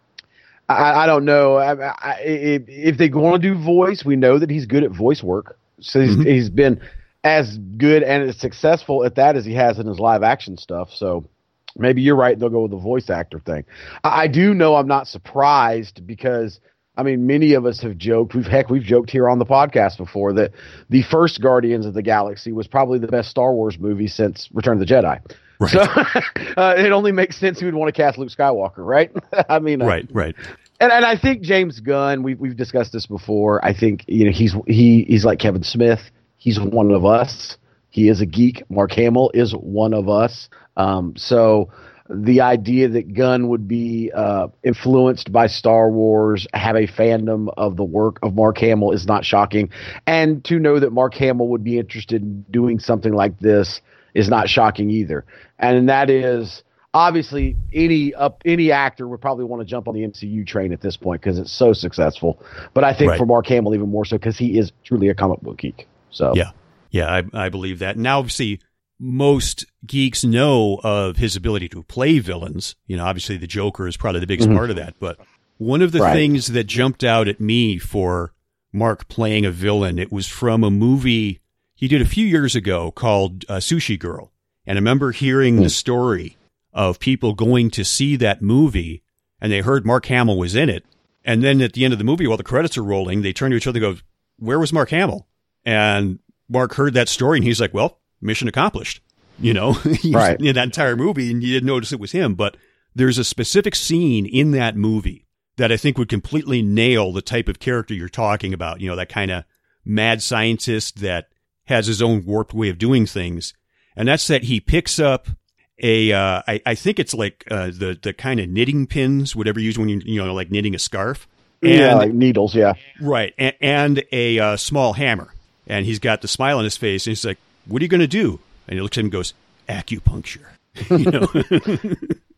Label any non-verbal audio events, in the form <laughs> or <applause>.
I, I don't know. I, I, if, if they want to do voice, we know that he's good at voice work. So he's, mm-hmm. he's been as good and as successful at that as he has in his live action stuff. So maybe you're right. They'll go with the voice actor thing. I, I do know I'm not surprised because I mean, many of us have joked. We've heck, we've joked here on the podcast before that the first Guardians of the Galaxy was probably the best Star Wars movie since Return of the Jedi. Right. So <laughs> uh, it only makes sense he would want to cast Luke Skywalker, right? <laughs> I mean, uh, right, right. And and I think James Gunn, we've we've discussed this before. I think you know he's he he's like Kevin Smith. He's one of us. He is a geek. Mark Hamill is one of us. Um, so the idea that Gunn would be uh, influenced by Star Wars, have a fandom of the work of Mark Hamill is not shocking, and to know that Mark Hamill would be interested in doing something like this is not shocking either. And that is obviously any up any actor would probably want to jump on the MCU train at this point because it's so successful. But I think right. for Mark Hamill even more so because he is truly a comic book geek. So yeah, yeah, I, I believe that. Now, obviously, most geeks know of his ability to play villains. You know, obviously, the Joker is probably the biggest mm-hmm. part of that. But one of the right. things that jumped out at me for Mark playing a villain, it was from a movie he did a few years ago called uh, Sushi Girl. And I remember hearing mm. the story of people going to see that movie and they heard Mark Hamill was in it. And then at the end of the movie, while the credits are rolling, they turn to each other and go, Where was Mark Hamill? And Mark heard that story and he's like, Well, mission accomplished. You know, <laughs> right. in that entire movie, and you didn't notice it was him. But there's a specific scene in that movie that I think would completely nail the type of character you're talking about. You know, that kind of mad scientist that has his own warped way of doing things. And that's that he picks up a, uh, I, I think it's like, uh, the, the kind of knitting pins, whatever you use when you, you know, like knitting a scarf. And, yeah, like needles, yeah. Right. And, and a uh, small hammer. And he's got the smile on his face. And he's like, what are you going to do? And he looks at him and goes, acupuncture. <laughs> you know? <laughs>